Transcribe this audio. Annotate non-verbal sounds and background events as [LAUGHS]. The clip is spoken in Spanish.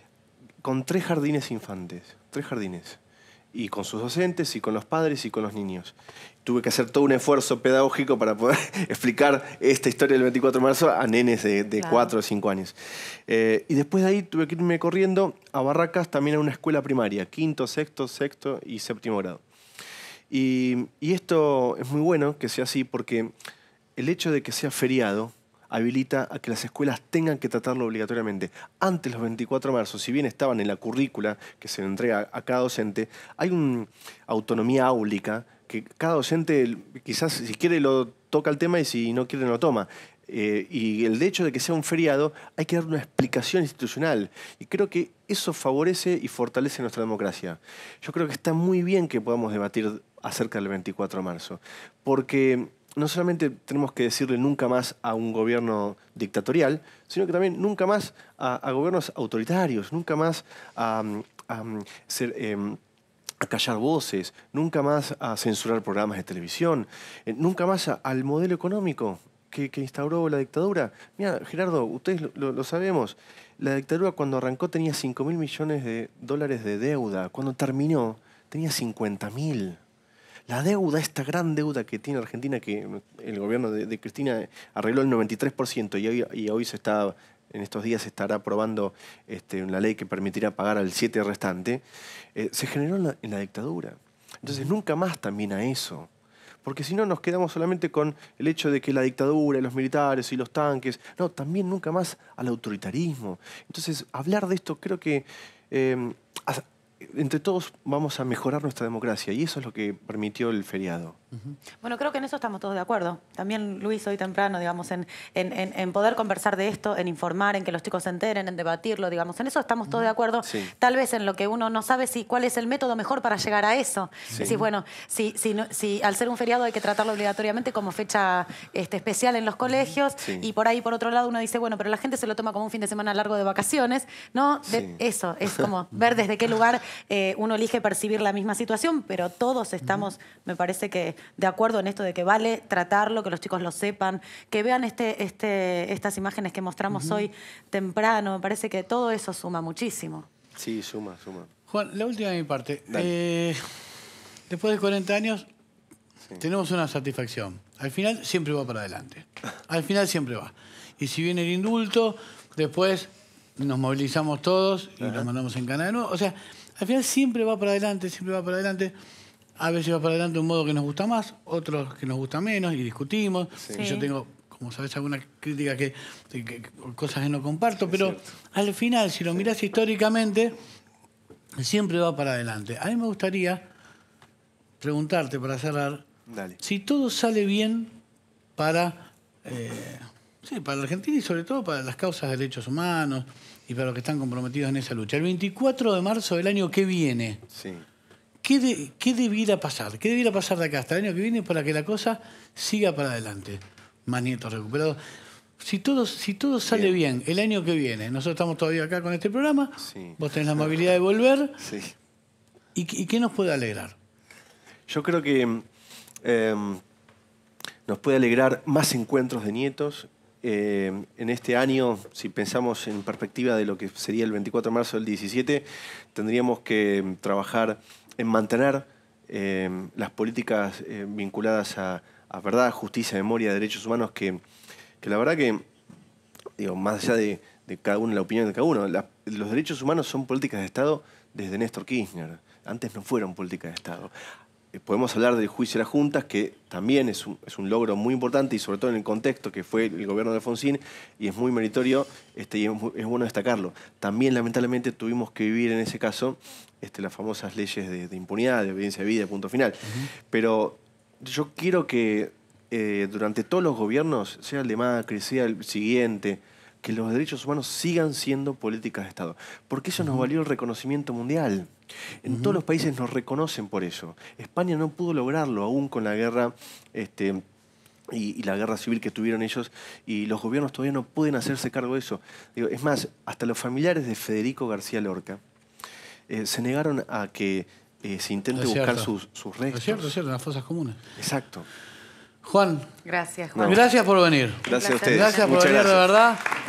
con tres jardines infantes, tres jardines y con sus docentes y con los padres y con los niños. Tuve que hacer todo un esfuerzo pedagógico para poder [LAUGHS] explicar esta historia del 24 de marzo a nenes de, 4 o 5 años. Eh, y después de ahí tuve que irme corriendo a Barracas, también a una escuela primaria, quinto, sexto, sexto y séptimo grado. Y, y esto es muy bueno que sea así porque el hecho de que sea feriado habilita a que las escuelas tengan que tratarlo obligatoriamente. Antes, los 24 de marzo, si bien estaban en la currícula que se entrega a cada docente, hay una autonomía áulica que cada docente quizás si quiere lo toca el tema y si no quiere no lo toma. Eh, y el hecho de que sea un feriado, hay que dar una explicación institucional. Y creo que eso favorece y fortalece nuestra democracia. Yo creo que está muy bien que podamos debatir acerca del 24 de marzo, porque no solamente tenemos que decirle nunca más a un gobierno dictatorial, sino que también nunca más a, gobiernos autoritarios, nunca más a, em, callar voces, nunca más a censurar programas de televisión, eh, nunca más al modelo económico que, instauró la dictadura. Mira, Gerardo, ustedes lo, lo sabemos, la dictadura cuando arrancó tenía 5 mil millones de dólares de deuda, cuando terminó tenía 50 mil la deuda, esta gran deuda que tiene Argentina, que el gobierno de, Cristina arregló el 93% y hoy, se está, en estos días se estará aprobando este, una ley que permitirá pagar al 7 restante, eh, se generó en la, dictadura. Entonces nunca más también a eso porque si no nos quedamos solamente con el hecho de que la dictadura y los militares y los tanques, no, también nunca más al autoritarismo. Entonces, hablar de esto creo que eh, entre todos vamos a mejorar nuestra democracia y eso es lo que permitió el feriado. Bueno, creo que en eso estamos todos de acuerdo. También, Luis, hoy temprano, digamos, en, en, poder conversar de esto, en informar, en que los chicos se enteren, en debatirlo, digamos, en eso estamos todos de acuerdo. Tal vez en lo que uno no sabe si cuál es el método mejor para llegar a eso. Es decir, bueno, si, si, si, al ser un feriado hay que tratarlo obligatoriamente como fecha este, especial en los colegios y por ahí, por otro lado, uno dice, bueno, pero la gente se lo toma como un fin de semana largo de vacaciones, ¿no? eso, es [LAUGHS] como ver desde qué lugar eh, uno elige percibir la misma situación, pero todos estamos, me parece que de acuerdo en esto de que vale tratarlo, que los chicos lo sepan, que vean este, este, estas imágenes que mostramos hoy temprano. Me parece que todo eso suma muchísimo. Sí, suma, suma. Juan, la última de mi parte. Eh, después de 40 años, tenemos una satisfacción. Al final siempre va para adelante. Al final siempre va. Y si viene el indulto, después nos movilizamos todos y nos mandamos en cana de nuevo. O sea, al final siempre va para adelante, siempre va para adelante a veces va para adelante un modo que nos gusta más, otros que nos gusta menos y discutimos. Y yo tengo, como sabes, alguna crítica que, cosas que no comparto, pero al final, si lo miras históricamente, siempre va para adelante. A mí me gustaría preguntarte para cerrar, si todo sale bien para, eh, para la Argentina y sobre todo para las causas de derechos humanos y para los que están comprometidos en esa lucha. El 24 de marzo del año que viene, sí. ¿Qué, debiera pasar? ¿Qué debiera pasar de acá hasta el año que viene para que la cosa siga para adelante? Más nietos recuperados. Si todo, si todo sale bien. el año que viene, nosotros estamos todavía acá con este programa, vos tenés la amabilidad de volver. [LAUGHS] ¿Y, qué nos puede alegrar? Yo creo que em, nos puede alegrar más encuentros de nietos. Em, en este año, si pensamos en perspectiva de lo que sería el 24 de marzo del 17, tendríamos que trabajar en mantener em, las políticas eh, vinculadas a, verdad, justicia, memoria, derechos humanos, que, la verdad que, digo, más allá de, cada uno, la opinión de cada uno, los derechos humanos son políticas de Estado desde Néstor Kirchner. Antes no fueron políticas de Estado. Eh, podemos hablar del juicio de las juntas, que también es un, es un, logro muy importante y sobre todo en el contexto que fue el gobierno de Alfonsín, y es muy meritorio este, y es, bueno destacarlo. También lamentablemente tuvimos que vivir en ese caso este, las famosas leyes de, impunidad, de obediencia de vida, punto final. Pero yo quiero que eh, durante todos los gobiernos, sea el de Macri, sea el siguiente, que los derechos humanos sigan siendo políticas de Estado. Porque eso nos valió el reconocimiento mundial. En todos los países nos reconocen por eso. España no pudo lograrlo aún con la guerra este, y, la guerra civil que tuvieron ellos y los gobiernos todavía no pueden hacerse cargo de eso. es más, hasta los familiares de Federico García Lorca eh, se negaron a que eh, se intente buscar sus, sus restos. Es cierto, es cierto, en las fosas comunes. Exacto. Juan. Gracias, Juan. Gracias por venir. Gracias a ustedes. Gracias por venir, de verdad.